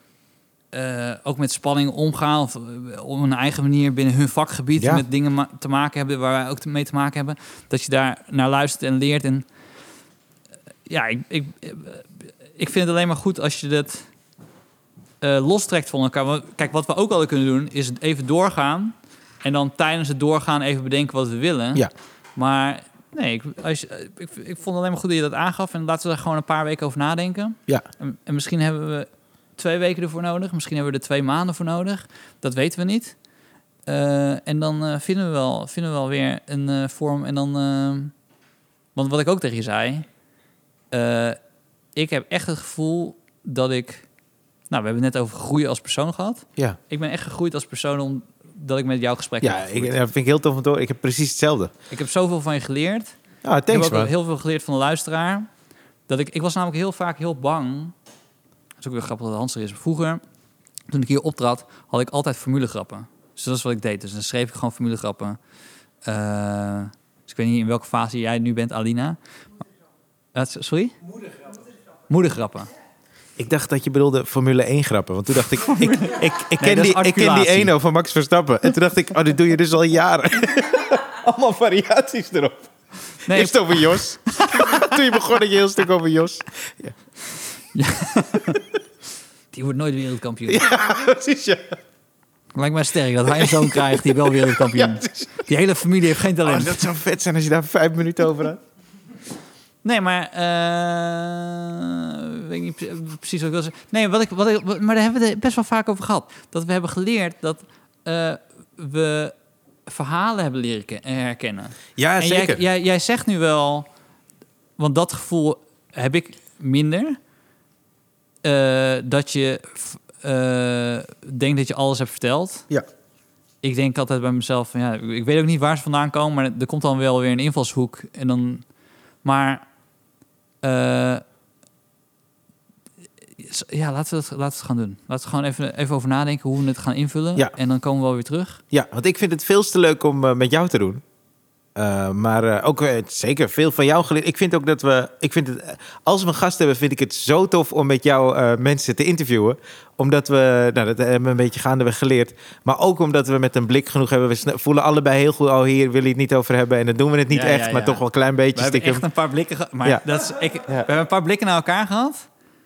eh, ook met spanning omgaan of eh, op een eigen manier binnen hun vakgebied Ja. met dingen ma- te maken hebben waar wij ook te- mee te maken hebben, dat je daar naar luistert en leert. En eh, ja, ik, ik, eh, ik vind het alleen maar goed als je dat eh, lostrekt van elkaar. Want Kijk, wat we ook al kunnen doen is het even doorgaan en dan tijdens het doorgaan even bedenken wat we willen. Ja. Maar nee, ik, als je- eh, ik, ik vond het alleen maar goed dat je dat aangaf en laten we daar gewoon een paar weken over nadenken. Ja. En, en misschien hebben we twee weken ervoor nodig. Misschien hebben we er twee maanden voor nodig. Dat weten we niet. Eh, en dan eh, vinden, we wel, vinden we wel weer een eh, vorm. En dan. eh, want wat ik ook tegen je zei. eh, ik heb echt het gevoel dat ik. Nou, we hebben het net over groeien als persoon gehad. Ja, Ik ben echt gegroeid als persoon omdat ik met jou gesprek ja heb. ik, gevoerd. dat vind ik heel tof om te horen. Ik heb precies hetzelfde. ik heb zoveel van je geleerd. Ah, Ik thanks heb ook man. heel veel geleerd van de luisteraar. Dat ik, ik was namelijk heel vaak heel bang. Dat is ook weer grappig dat Hans er is. Vroeger, toen ik hier optrad, had ik altijd formulegrappen. Dus dat is wat ik deed. Dus dan schreef ik gewoon formulegrappen. Eh, dus ik weet niet in welke fase jij nu bent, Alina. Eh, sorry? Moedergrappen. Ik dacht dat je bedoelde Formule 1 grappen. Want toen dacht ik, ik, ik, ik, ken, dat is die, ik ken die articulatie. Eno van Max Verstappen. En toen dacht ik, oh, dit doe je dus al jaren. Allemaal variaties erop. Nee, Eerst over Jos. toen je begon had je heel stuk over Jos. die wordt nooit wereldkampioen. Ja, precies ja. Lijkt mij sterk dat hij een zoon krijgt die wel wereldkampioen Ja, is. Die hele familie heeft geen talent. Oh, dat zou vet zijn als je daar vijf minuten over had. Nee, maar eh, weet ik niet pre- precies wat ik wil zeggen. Nee, wat ik, wat ik, wat- maar daar hebben we het best wel vaak over gehad. Dat we hebben geleerd dat eh, we verhalen hebben leren ke- herkennen. Ja, En jij, jij, jij zegt nu wel, want dat gevoel heb ik minder. eh, dat je f- eh, denkt dat je alles hebt verteld. Ja. Ik denk altijd bij mezelf van ja, ik- ik weet ook niet waar ze vandaan komen, maar er komt dan wel weer een invalshoek en dan. Maar eh, s- ja, laten we het, laten we het gaan doen. Laten we gewoon even, even over nadenken hoe we het gaan invullen Ja. en dan komen we wel weer terug. Ja, want ik vind het veel te leuk om eh, met jou te doen. Eh, maar eh, ook eh, zeker veel van jou geleerd. Ik vind ook dat we. Ik vind het, eh, als we een gast hebben, vind ik het zo tof om met jou eh, mensen te interviewen. Omdat we. Nou, dat hebben we een beetje gaandeweg geleerd. Maar ook omdat we met een blik genoeg hebben. We sne- voelen allebei heel goed. Oh, hier wil je het niet over hebben. En dan doen we het niet Ja, echt, ja, maar ja. toch wel een klein We beetje hebben stiekem. echt een paar blikken gehad. Maar Ja. dat is, ik, We hebben een paar blikken naar elkaar gehad.